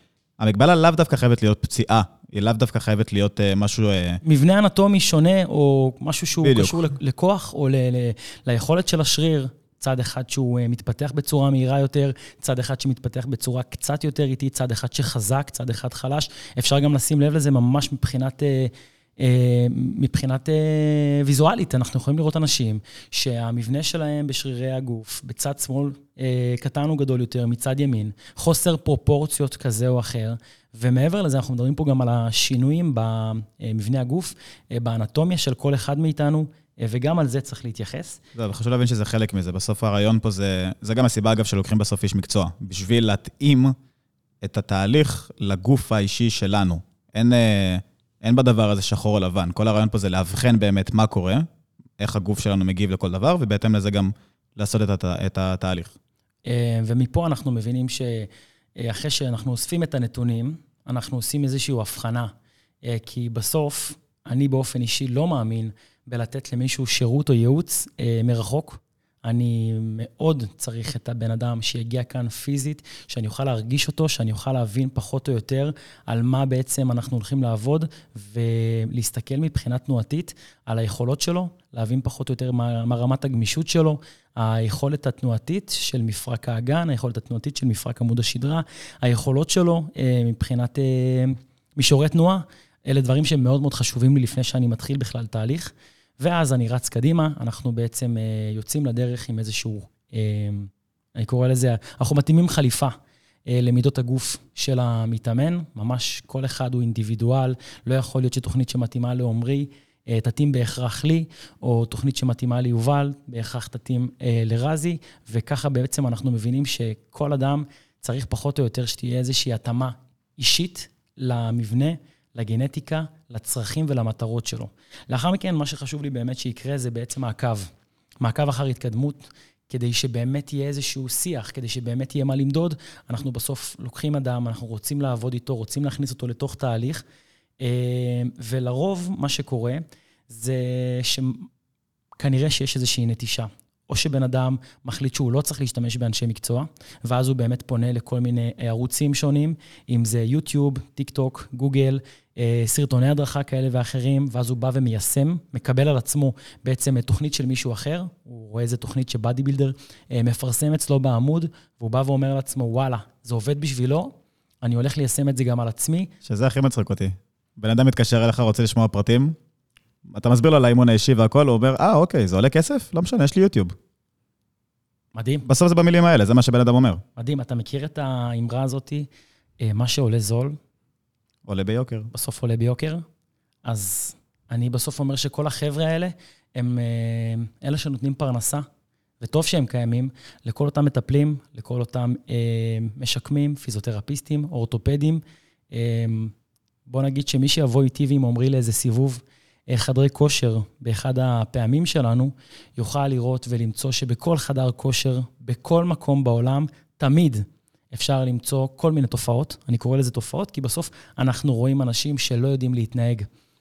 המגבלה לאו דווקא חייבת להיות פציעה, היא לאו דווקא חייבת להיות uh, משהו... Uh... מבנה אנטומי שונה, או משהו שהוא בדיוק. קשור לכוח, או ל- ל- ליכולת של השריר. צד אחד שהוא אה, מתפתח בצורה מהירה יותר, צד אחד שמתפתח בצורה קצת יותר איטית, צד אחד שחזק, צד אחד חלש. אפשר גם לשים לב לזה ממש מבחינת... אה, אה, מבחינת ויזואלית, אנחנו יכולים לראות אנשים שהמבנה שלהם בשרירי הגוף, בצד שמאל קטן או גדול יותר, מצד ימין, חוסר פרופורציות כזה או אחר, ומעבר לזה, אנחנו מדברים פה גם על השינויים במבנה הגוף, באנטומיה של כל אחד מאיתנו. אה, וגם על זה צריך להתייחס. לא, אבל חשוב להבין שזה חלק מזה. בסוף הרעיון פה זה, זה גם הסיבה, אגב, שלוקחים בסוף איש מקצוע. בשביל להתאים את התהליך לגוף האישי שלנו. אין, אה, אין בדבר הזה שחור או לבן. כל הרעיון פה זה לאבחן באמת מה קורה, איך הגוף שלנו מגיב לכל דבר, ובהתאם לזה גם לעשות את, הת, את התהליך. אה, ומפה אנחנו מבינים שאחרי שאנחנו אוספים את הנתונים, אנחנו עושים איזושהי הבחנה. כי בסוף, אני באופן אישי לא מאמין בלתת למישהו שירות או ייעוץ אה, מרחוק. אני מאוד צריך את הבן אדם שיגיע כאן פיזית, שאני אוכל להרגיש אותו, שאני אוכל להבין פחות או יותר על מה בעצם אנחנו הולכים לעבוד, ולהסתכל מבחינה תנועתית על היכולות שלו, להבין פחות או יותר מה, מה רמת הגמישות שלו, היכולת התנועתית של מפרק האגן, היכולת התנועתית של מפרק עמוד השדרה, היכולות שלו אה, מבחינת אה, מישורי תנועה. אלה דברים שהם מאוד מאוד חשובים לי לפני שאני מתחיל בכלל תהליך. ואז אני רץ קדימה, אנחנו בעצם אה, יוצאים לדרך עם איזשהו, אה, אני קורא לזה, אנחנו מתאימים חליפה. אה, למידות הגוף של המתאמן, ממש כל אחד הוא אינדיבידואל, לא יכול להיות שתוכנית שמתאימה לעומרי תתאים בהכרח לי, או תוכנית שמתאימה ליובל, בהכרח תתאים לרזי, וככה בעצם אנחנו מבינים שכל אדם צריך פחות או יותר שתהיה איזושהי התאמה אישית למבנה לגנטיקה, לצרכים ולמטרות שלו. לאחר מכן, מה שחשוב לי באמת שיקרה זה בעצם מעקב. מעקב אחר התקדמות, כדי שבאמת יהיה איזשהו שיח, כדי שבאמת יהיה מה למדוד. אנחנו בסוף לוקחים אדם, אנחנו רוצים לעבוד איתו, רוצים להכניס אותו לתוך תהליך, אה, ולרוב מה שקורה זה שכנראה שיש איזושהי נטישה. או שבן אדם מחליט שהוא לא צריך להשתמש באנשי מקצוע, ואז הוא באמת פונה לכל מיני ערוצים שונים, אם זה יוטיוב, טיק טוק, גוגל, סרטוני הדרכה כאלה ואחרים, ואז הוא בא ומיישם, מקבל על עצמו בעצם תוכנית של מישהו אחר, הוא רואה איזה תוכנית שבאדי בילדר אה, מפרסם אצלו בעמוד, והוא בא ואומר לעצמו, וואלה, זה עובד בשבילו, אני הולך ליישם את זה גם על עצמי. שזה הכי מצחיק אותי. בן אדם מתקשר אליך, רוצה לשמוע פרטים, אתה מסביר לו על האימון האישי והכול, הוא אומר, אה, אוקיי, זה עולה כסף? לא משנה, יש לי יוטיוב. מדהים. בסוף זה במילים האלה, זה מה שבן אדם אומר. מדהים. אתה מכיר את האמרה הזאתי, אה, מה שעולה זול, עולה ביוקר. בסוף עולה ביוקר? אז אני בסוף אומר שכל החבר'ה האלה, הם אה, אלה שנותנים פרנסה, וטוב שהם קיימים, לכל אותם מטפלים, לכל אותם אה, משקמים, פיזיותרפיסטים, אורתופדים. אה, בוא נגיד שמי שיבוא איתי ועם עמרי לאיזה סיבוב אה, חדרי כושר באחד הפעמים שלנו, יוכל לראות ולמצוא שבכל חדר כושר, בכל מקום בעולם, תמיד אפשר למצוא כל מיני תופעות. אני קורא לזה תופעות, כי בסוף אנחנו רואים אנשים שלא יודעים להתנהג